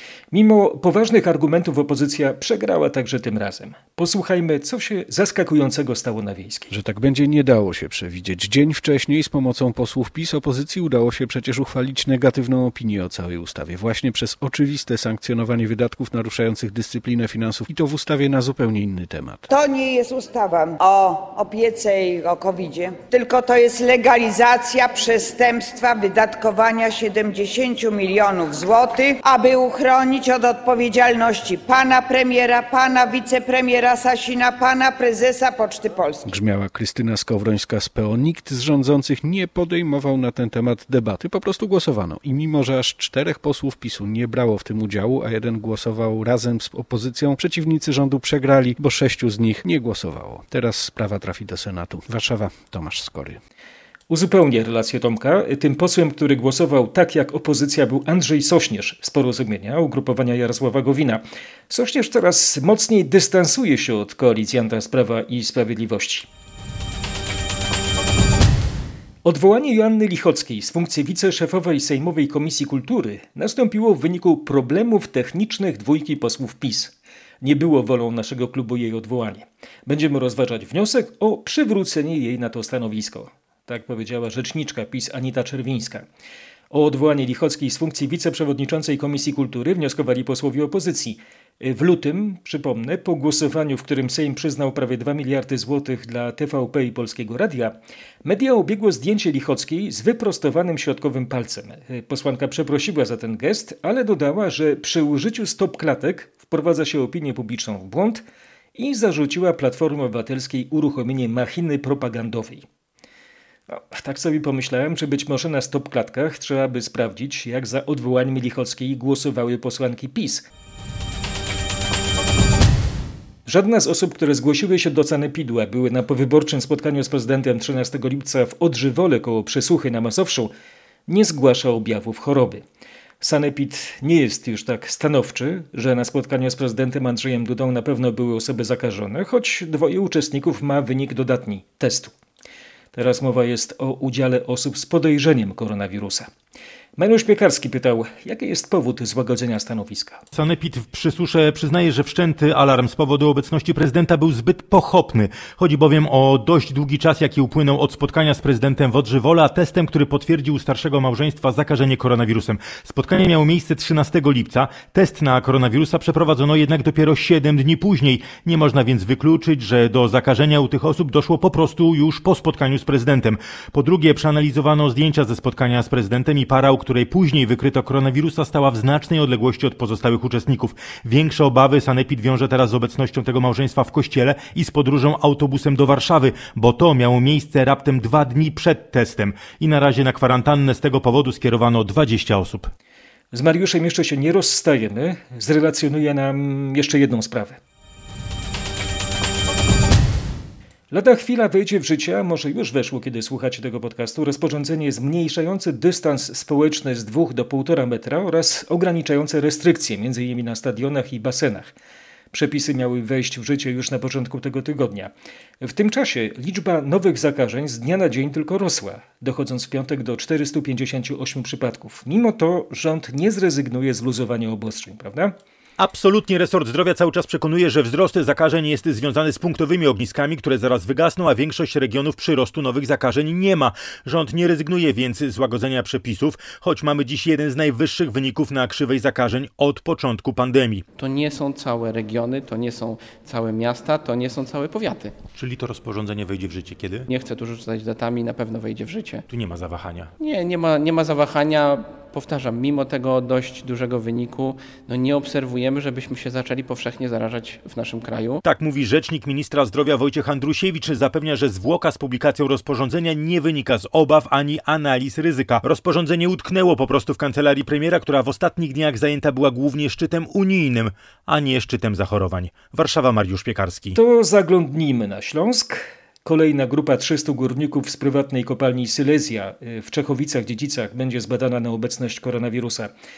Mimo poważnych argumentów opozycja przegrała także tym razem. Posłuchajmy, co się zaskakującego stało na Wiejskiej. Że tak będzie nie dało się przewidzieć. Dzień wcześniej z pomocą posłów PiS opozycji udało się przecież uchwalić negatywną opinię o całej ustawie. Właśnie przez oczywiste sankcjonowanie wydatków naruszających dyscyplinę finansów i to w ustawie na zupełnie inny temat. To nie jest ustawa o opiece i o COVID-zie, tylko to jest legalizacja przestępstwa wydatkowania 70 milionów złotych, aby uchronić od odpowiedzialności pana premiera, pana wicepremiera Sasina, pana prezesa Poczty Polskiej. Grzmiała Krystyna Skowrońska z PO. Nikt z rządzących nie podejmował na ten temat debaty, po prostu głosowano. I mimo, że aż czterech posłów PiSu nie brało w tym udziału, a jeden głosował razem z opozycją, przeciwnicy rządu przegrali, bo sześciu z nich nie głosowało. Teraz sprawa trafi do Senatu. Warszawa, Tomasz Skory. Uzupełnię relację Tomka. Tym posłem, który głosował tak jak opozycja był Andrzej Sośnierz z porozumienia ugrupowania Jarosława Gowina. Sośnierz coraz mocniej dystansuje się od koalicjanta z Prawa i Sprawiedliwości. Odwołanie Joanny Lichockiej z funkcji wiceszefowej Sejmowej Komisji Kultury nastąpiło w wyniku problemów technicznych dwójki posłów PiS. Nie było wolą naszego klubu jej odwołanie. Będziemy rozważać wniosek o przywrócenie jej na to stanowisko. Tak powiedziała rzeczniczka PiS Anita Czerwińska. O odwołanie Lichockiej z funkcji wiceprzewodniczącej Komisji Kultury wnioskowali posłowie opozycji. W lutym, przypomnę, po głosowaniu, w którym Sejm przyznał prawie 2 miliardy złotych dla TVP i Polskiego Radia, media obiegło zdjęcie Lichockiej z wyprostowanym środkowym palcem. Posłanka przeprosiła za ten gest, ale dodała, że przy użyciu stop klatek wprowadza się opinię publiczną w błąd i zarzuciła Platformie Obywatelskiej uruchomienie machiny propagandowej. No, tak sobie pomyślałem, czy być może na stopklatkach trzeba by sprawdzić, jak za odwołaniem Lichockiej głosowały posłanki PiS. Żadna z osób, które zgłosiły się do Sanepidu, a były na powyborczym spotkaniu z prezydentem 13 lipca w Odrzywole koło Przesuchy na Masowszu, nie zgłasza objawów choroby. Sanepid nie jest już tak stanowczy, że na spotkaniu z prezydentem Andrzejem Dudą na pewno były osoby zakażone, choć dwoje uczestników ma wynik dodatni testu. Teraz mowa jest o udziale osób z podejrzeniem koronawirusa. Mariusz Piekarski pytał, jaki jest powód złagodzenia stanowiska. Sanepid w Przysusze przyznaje, że wszczęty alarm z powodu obecności prezydenta był zbyt pochopny. Chodzi bowiem o dość długi czas, jaki upłynął od spotkania z prezydentem w Odrzywola, testem, który potwierdził starszego małżeństwa zakażenie koronawirusem. Spotkanie miało miejsce 13 lipca. Test na koronawirusa przeprowadzono jednak dopiero 7 dni później. Nie można więc wykluczyć, że do zakażenia u tych osób doszło po prostu już po spotkaniu z prezydentem. Po drugie, przeanalizowano zdjęcia ze spotkania z prezydentem i para, której później wykryto koronawirusa, stała w znacznej odległości od pozostałych uczestników. Większe obawy Sanepid wiąże teraz z obecnością tego małżeństwa w kościele i z podróżą autobusem do Warszawy, bo to miało miejsce raptem dwa dni przed testem i na razie na kwarantannę z tego powodu skierowano 20 osób. Z Mariuszem jeszcze się nie rozstajemy. Zrelacjonuje nam jeszcze jedną sprawę. Lada chwila wejdzie w życie, a może już weszło, kiedy słuchacie tego podcastu, rozporządzenie zmniejszające dystans społeczny z 2 do 1,5 metra oraz ograniczające restrykcje, m.in. na stadionach i basenach. Przepisy miały wejść w życie już na początku tego tygodnia. W tym czasie liczba nowych zakażeń z dnia na dzień tylko rosła, dochodząc w piątek do 458 przypadków. Mimo to rząd nie zrezygnuje z luzowania obostrzeń, prawda? Absolutnie resort zdrowia cały czas przekonuje, że wzrost zakażeń jest związany z punktowymi ogniskami, które zaraz wygasną, a większość regionów przyrostu nowych zakażeń nie ma. Rząd nie rezygnuje więc z łagodzenia przepisów, choć mamy dziś jeden z najwyższych wyników na krzywej zakażeń od początku pandemii. To nie są całe regiony, to nie są całe miasta, to nie są całe powiaty. Czyli to rozporządzenie wejdzie w życie kiedy? Nie chcę tu rzucać datami, na pewno wejdzie w życie. Tu nie ma zawahania. Nie, nie ma, nie ma zawahania powtarzam, mimo tego dość dużego wyniku, no nie obserwujemy, żebyśmy się zaczęli powszechnie zarażać w naszym kraju. Tak mówi rzecznik ministra zdrowia Wojciech Andrusiewicz. Zapewnia, że zwłoka z publikacją rozporządzenia nie wynika z obaw ani analiz ryzyka. Rozporządzenie utknęło po prostu w kancelarii premiera, która w ostatnich dniach zajęta była głównie szczytem unijnym, a nie szczytem zachorowań. Warszawa Mariusz Piekarski. To zaglądnijmy na Śląsk. Kolejna grupa 300 górników z prywatnej kopalni Silesia y, w Czechowicach-Dziedzicach będzie zbadana na obecność koronawirusa.